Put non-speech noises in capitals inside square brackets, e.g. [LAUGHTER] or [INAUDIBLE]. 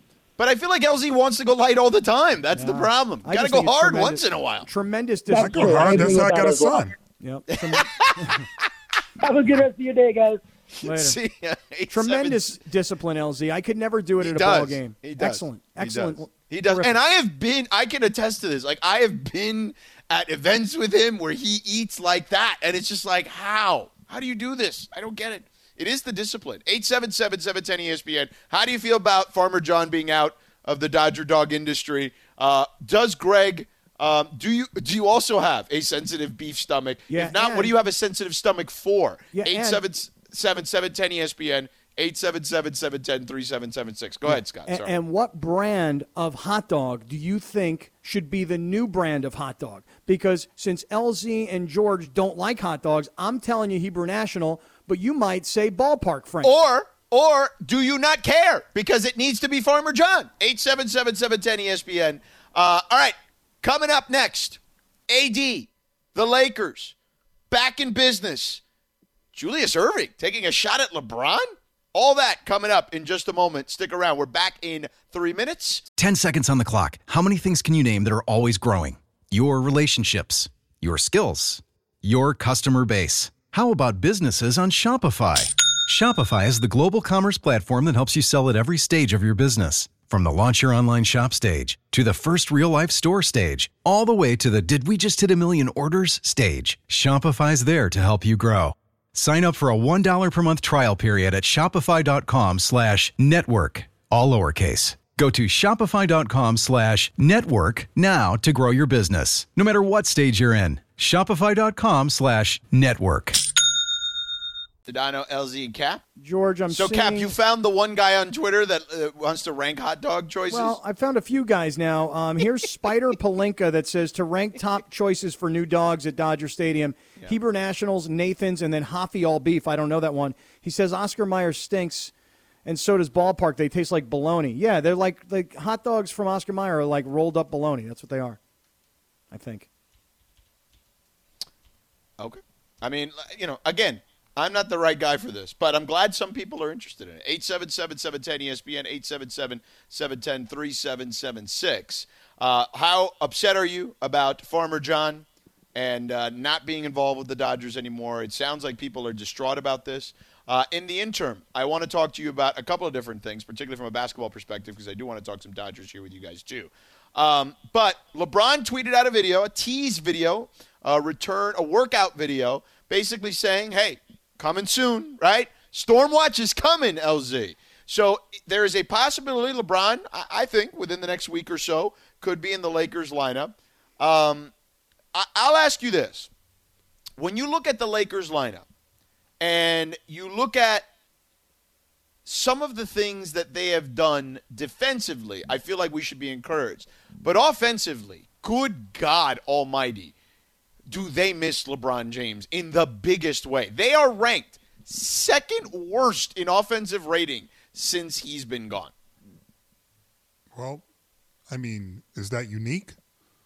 But I feel like LZ wants to go light all the time. That's the problem. I Got to go hard once in a while. Tremendous That's I discipline. go hard. That's how I got a as well. son. Yep. [LAUGHS] Have a good rest of your day, guys. [LAUGHS] later. See, eight, Tremendous seven- discipline, LZ. I could never do it He at a does. ball game. He does. Excellent. He Excellent. does. He does. And I have been, I can attest to this. Like, I have been at events with him where he eats like that. And it's just like, how? How do you do this? I don't get it. It is the discipline. 877 710 ESPN. How do you feel about Farmer John being out of the Dodger dog industry? Uh, does Greg. Um, do you do you also have a sensitive beef stomach? Yeah, if not, what do you have a sensitive stomach for? Yeah, and- 877 710 ESPN, 877 710 3776. Go ahead, Scott. Sorry. and what brand of hot dog do you think should be the new brand of hot dog? Because since LZ and George don't like hot dogs, I'm telling you Hebrew National, but you might say ballpark, Frank. Or or do you not care because it needs to be Farmer John? 877-710-ESPN. Uh, all right, coming up next, AD, the Lakers, back in business. Julius Erving taking a shot at LeBron? All that coming up in just a moment. Stick around. We're back in three minutes. 10 seconds on the clock. How many things can you name that are always growing? Your relationships, your skills, your customer base. How about businesses on Shopify? Shopify is the global commerce platform that helps you sell at every stage of your business. From the launch your online shop stage to the first real life store stage, all the way to the did we just hit a million orders stage. Shopify's there to help you grow. Sign up for a $1 per month trial period at shopify.com slash network, all lowercase. Go to shopify.com slash network now to grow your business, no matter what stage you're in. Shopify.com slash network. Sedano, LZ, and Cap. George, I'm So, seeing, Cap, you found the one guy on Twitter that uh, wants to rank hot dog choices? Well, I found a few guys now. Um, here's [LAUGHS] Spider Palinka that says to rank top choices for new dogs at Dodger Stadium: Hebrew Nationals, Nathan's, and then Hoffy All Beef. I don't know that one. He says Oscar Mayer stinks, and so does Ballpark. They taste like bologna. Yeah, they're like like hot dogs from Oscar Mayer are like rolled up bologna. That's what they are. I think. Okay. I mean, you know, again, I'm not the right guy for this, but I'm glad some people are interested in it. 877 710 ESPN, 877 710 3776. How upset are you about Farmer John and uh, not being involved with the Dodgers anymore? It sounds like people are distraught about this. Uh, in the interim, I want to talk to you about a couple of different things, particularly from a basketball perspective, because I do want to talk some Dodgers here with you guys, too. Um, but LeBron tweeted out a video, a tease video, a return, a workout video, basically saying, hey, coming soon, right? Stormwatch is coming, LZ. So there is a possibility LeBron, I, I think, within the next week or so, could be in the Lakers lineup. Um, I, I'll ask you this. When you look at the Lakers lineup and you look at some of the things that they have done defensively, I feel like we should be encouraged. But offensively, good God Almighty, do they miss LeBron James in the biggest way? They are ranked second worst in offensive rating since he's been gone. Well, I mean, is that unique?